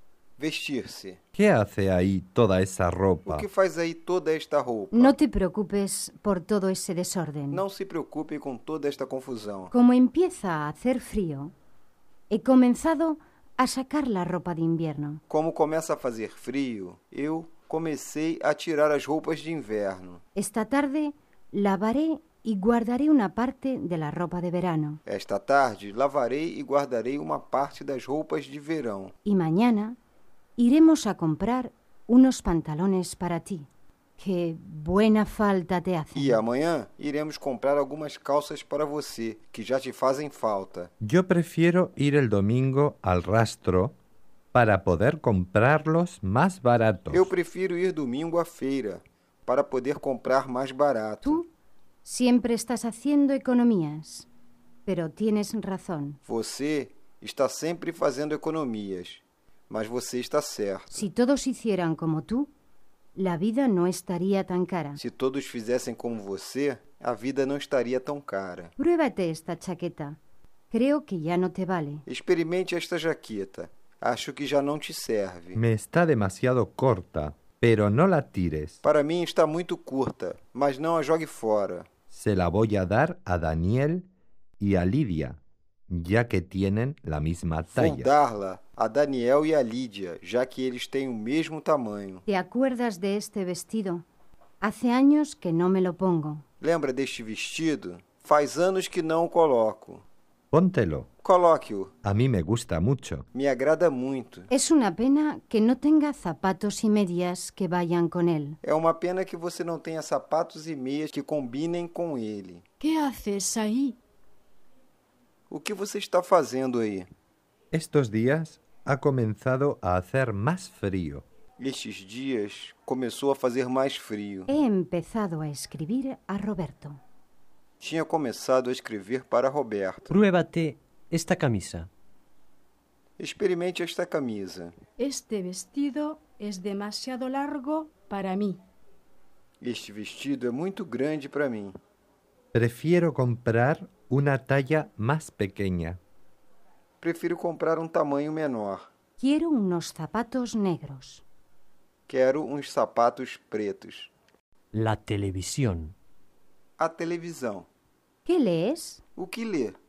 Vestir-se. ¿Qué hace ahí toda esa O ropa? que faz aí toda esta roupa? No te preocupes por todo ese desorden. Não se preocupe com toda esta confusão. Como empieza a hacer frío, he comenzado a sacar la ropa de invierno. Como começa a fazer frio, eu comecei a tirar as roupas de inverno. Esta tarde lavaré y guardaré una parte de la ropa de verano. Esta tarde lavarei e guardarei uma parte das roupas de verão. Y mañana iremos a comprar unos pantalones para ti. Qué buena falta te hacen. E amanhã iremos comprar algumas calças para você, que já te fazem falta. Yo prefiero ir el domingo al rastro para poder comprarlos más baratos. Eu prefiro ir domingo à feira, para poder comprar mais barato. Tú siempre estás haciendo economías, pero tienes razón. Você está sempre fazendo economias, mas você está certo. Si todos hicieran como tú, la vida no estaría tan cara. Se todos fizessem como você, a vida não estaria tão cara. Pruébate esta chaqueta. Creo que ya no te vale. Experimente esta jaqueta. Acho que já não te serve. Me está demasiado corta, pero no la tires. Para mim está muito curta, mas não a jogue fora. Se la voy a dar a Daniel y a Lidia, ya que tienen la misma Vou talla. dar-la a Daniel e a Lídia, já que eles têm o mesmo tamanho. ¿Te acuerdas de este vestido? Hace años que no me lo pongo. Lembra deste vestido? Faz anos que não o coloco. Póntelo. Coloque-o. A mí me gusta mucho. Me agrada muito. Es una pena que no tenga zapatos y medias que vayan con él. É uma pena que você não tenha sapatos e meias que combinem com ele. ¿qué haces ahí? O que você está fazendo aí? Estos días ha comenzado a hacer más frío. Estes dias começou a fazer mais frio. He empezado a escribir a Roberto. Tinha começado a escrever para Roberto. Pruébate esta camisa. Experimente esta camisa. Este vestido es demasiado largo para mí. Este vestido é muito grande para mim. Prefiero comprar una talla más pequeña. Prefiro comprar um tamanho menor. Quiero unos zapatos negros. Quero uns sapatos pretos. La televisión. A televisão. ¿Qué lees? O que lê?